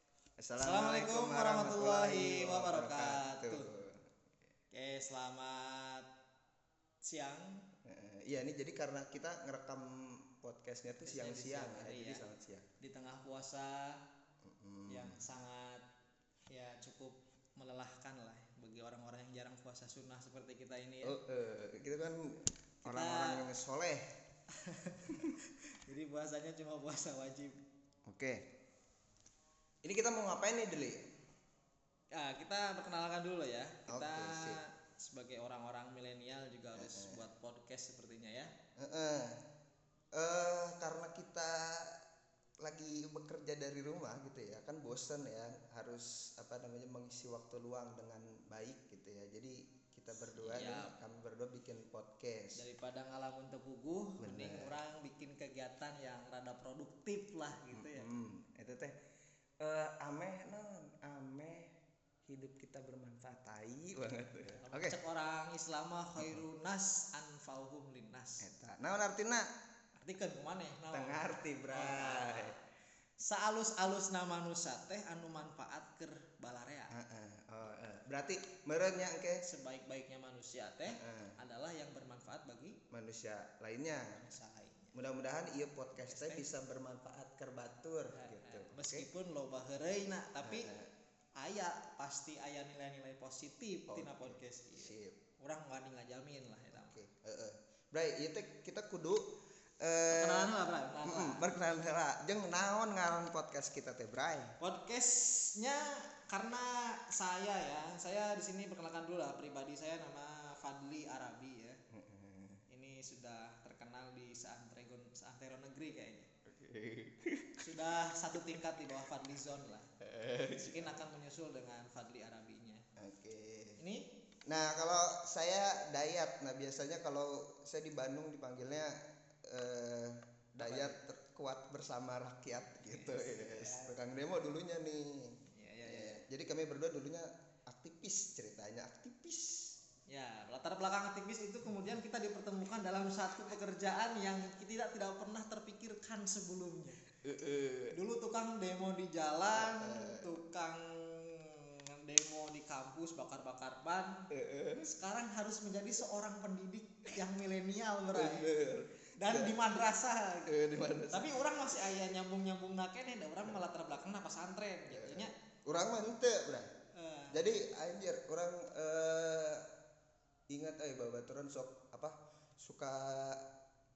Assalamualaikum warahmatullahi wabarakatuh. Oke, selamat siang. Eh, Iya nih jadi karena kita ngerekam podcastnya tuh siang-siang ya, jadi ya. selamat siang. Di tengah puasa Mm, yang sangat ya cukup melelahkan lah bagi orang-orang yang jarang puasa sunnah seperti kita ini ya. Oh, eh, kita kan orang-orang yang soleh. Jadi puasanya cuma puasa wajib. Oke. Ini kita mau ngapain nih Deli? Ya, kita perkenalkan dulu ya. Kita sip. sebagai orang-orang milenial juga harus buat podcast sepertinya ya. Eh, eh. Eh, karena kita lagi bekerja dari rumah gitu ya kan bosen ya harus apa namanya mengisi waktu luang dengan baik gitu ya jadi kita berdua Siap. kami berdua bikin podcast Daripada ngalamun tepuguh, mending orang bikin kegiatan yang rada produktif lah gitu ya. Hmm, itu teh eh ameh non ameh hidup kita bermanfaat tai banget ya. Oke. cek orang Islam mah khairun nas anfauhum linnas. Eta. Naon artina? Artikeun kumaneh naon? Tengah arti, Bray. Saalus-alus nama manusia teh anu manfaat keur balarea. Heeh. Oh, eh. berarti meureun nya engke Sebaik-baiknya manusia teh adalah yang bermanfaat bagi manusia lainnya. manusia lainnya. Mudah-mudahan ieu podcast teh bisa bermanfaat keur batur gitu. Oke? Meskipun loba heureuyna tapi Heeh. aya pasti aya nilai-nilai positif Oke. tina podcast ieu. Sip. Urang wani ngajamin lah eta. Oke. Heeh. Bray, ieu teh kita kudu eh Kenalan lah, Bray. kenalan lah. perkenalan. Jeung naon ngaran podcast kita teh, Bray? Podcastnya karena saya ya, saya di sini perkenalkan dulu lah pribadi saya nama Fadli Arabi ya. Ini sudah terkenal di seantero seantero negeri kayaknya. Sudah satu tingkat di bawah Fadli Zone lah. Mungkin akan menyusul dengan Fadli Arabinya. Oke. Ini Nah, kalau saya Dayat, nah biasanya kalau saya di Bandung dipanggilnya eh, Dayat kuat bersama rakyat gitu. Yes. Tukang demo dulunya nih. ya ya ya. Jadi kami berdua dulunya aktivis ceritanya aktivis. Ya, latar belakang aktivis itu kemudian kita dipertemukan dalam satu pekerjaan yang tidak tidak pernah terpikirkan sebelumnya. Dulu tukang demo di jalan, tukang demo di kampus bakar-bakar ban. Sekarang harus menjadi seorang pendidik yang milenial berarti. Dan di madrasah. Eh, di mana? Tapi orang masih ayah nyambung-nyambung nakene, da orang malah latar belakang pesantren gitu nya. Orang mah. Eh, Jadi anjir orang eh ingat eh babaturan sok apa suka